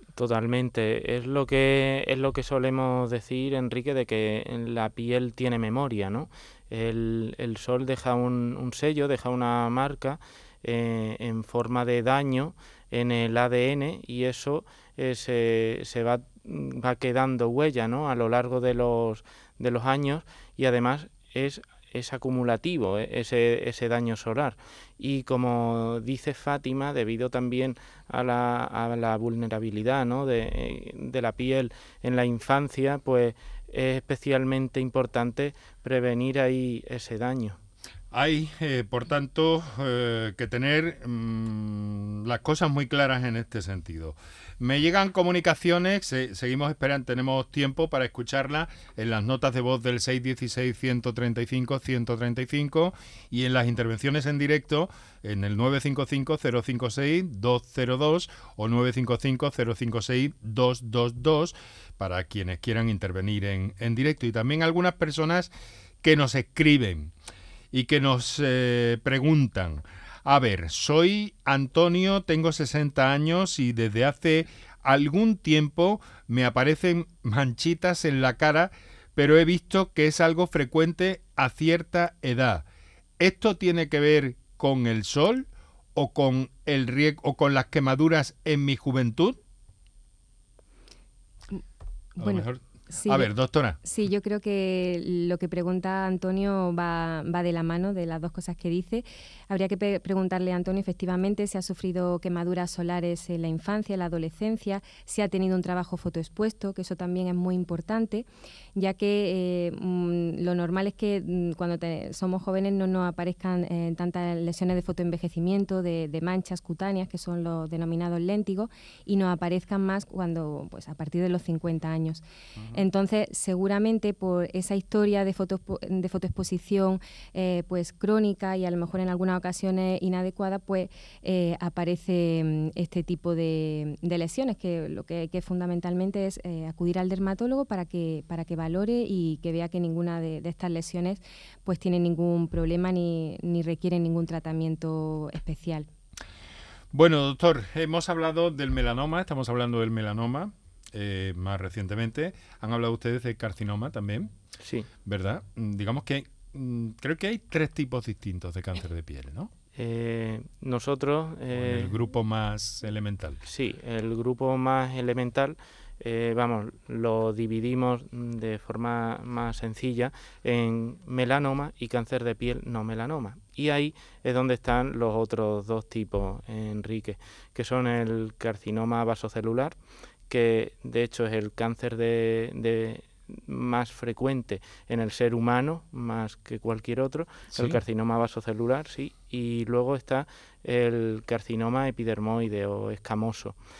Totalmente. Es lo que es lo que solemos decir, Enrique, de que la piel tiene memoria, ¿no? El, el sol deja un, sello, deja una marca eh, en forma de daño en el ADN y eso eh, se, se va, va, quedando huella ¿no? a lo largo de los, de los años y además es, es acumulativo eh, ese, ese daño solar. Y como dice Fátima, debido también a la, a la vulnerabilidad ¿no? de, de la piel en la infancia, pues es especialmente importante prevenir ahí ese daño. Hay, eh, por tanto, eh, que tener mm, las cosas muy claras en este sentido. Me llegan comunicaciones, seguimos esperando, tenemos tiempo para escucharlas en las notas de voz del 616-135-135 y en las intervenciones en directo en el 955-056-202 o 955-056-222 para quienes quieran intervenir en, en directo y también algunas personas que nos escriben y que nos eh, preguntan, a ver, soy Antonio, tengo 60 años y desde hace algún tiempo me aparecen manchitas en la cara, pero he visto que es algo frecuente a cierta edad. ¿Esto tiene que ver con el sol o con el riego o con las quemaduras en mi juventud? bueno, a ver, doctora. Sí, yo creo que lo que pregunta Antonio va, va, de la mano de las dos cosas que dice. Habría que preguntarle a Antonio efectivamente si ha sufrido quemaduras solares en la infancia, en la adolescencia, si ha tenido un trabajo fotoexpuesto, que eso también es muy importante, ya que eh, mm, lo normal es que mm, cuando somos jóvenes no nos aparezcan eh, tantas lesiones de fotoenvejecimiento, de, de manchas cutáneas, que son los denominados léntigos, y nos aparezcan más cuando, pues a partir de los 50 años. Entonces, seguramente por esa historia de, foto, de fotoexposición eh, pues crónica y a lo mejor en algunas ocasiones inadecuada, pues eh, aparece mm, este tipo de, lesiones, que lo que, que fundamentalmente es eh, acudir al dermatólogo para que, para que valore y que vea que ninguna de, estas lesiones pues tiene ningún problema ni, ni requiere ningún tratamiento especial. Bueno, doctor, hemos hablado del melanoma, estamos hablando del melanoma, eh, más recientemente. Han hablado ustedes de carcinoma también. Sí. ¿Verdad? Mm, digamos que mm, creo que hay tres tipos distintos de cáncer de piel, ¿no? Eh, nosotros... el eh, grupo más elemental. Sí, el grupo más elemental, vamos, lo dividimos de forma más sencilla en melanoma y cáncer de piel no melanoma. Y ahí es donde están los otros dos tipos, Enrique, que son el carcinoma vasocelular, que de hecho es el cáncer de, más frecuente en el ser humano, más que cualquier otro, el carcinoma vasocelular, sí, y luego está el carcinoma epidermoide o escamoso.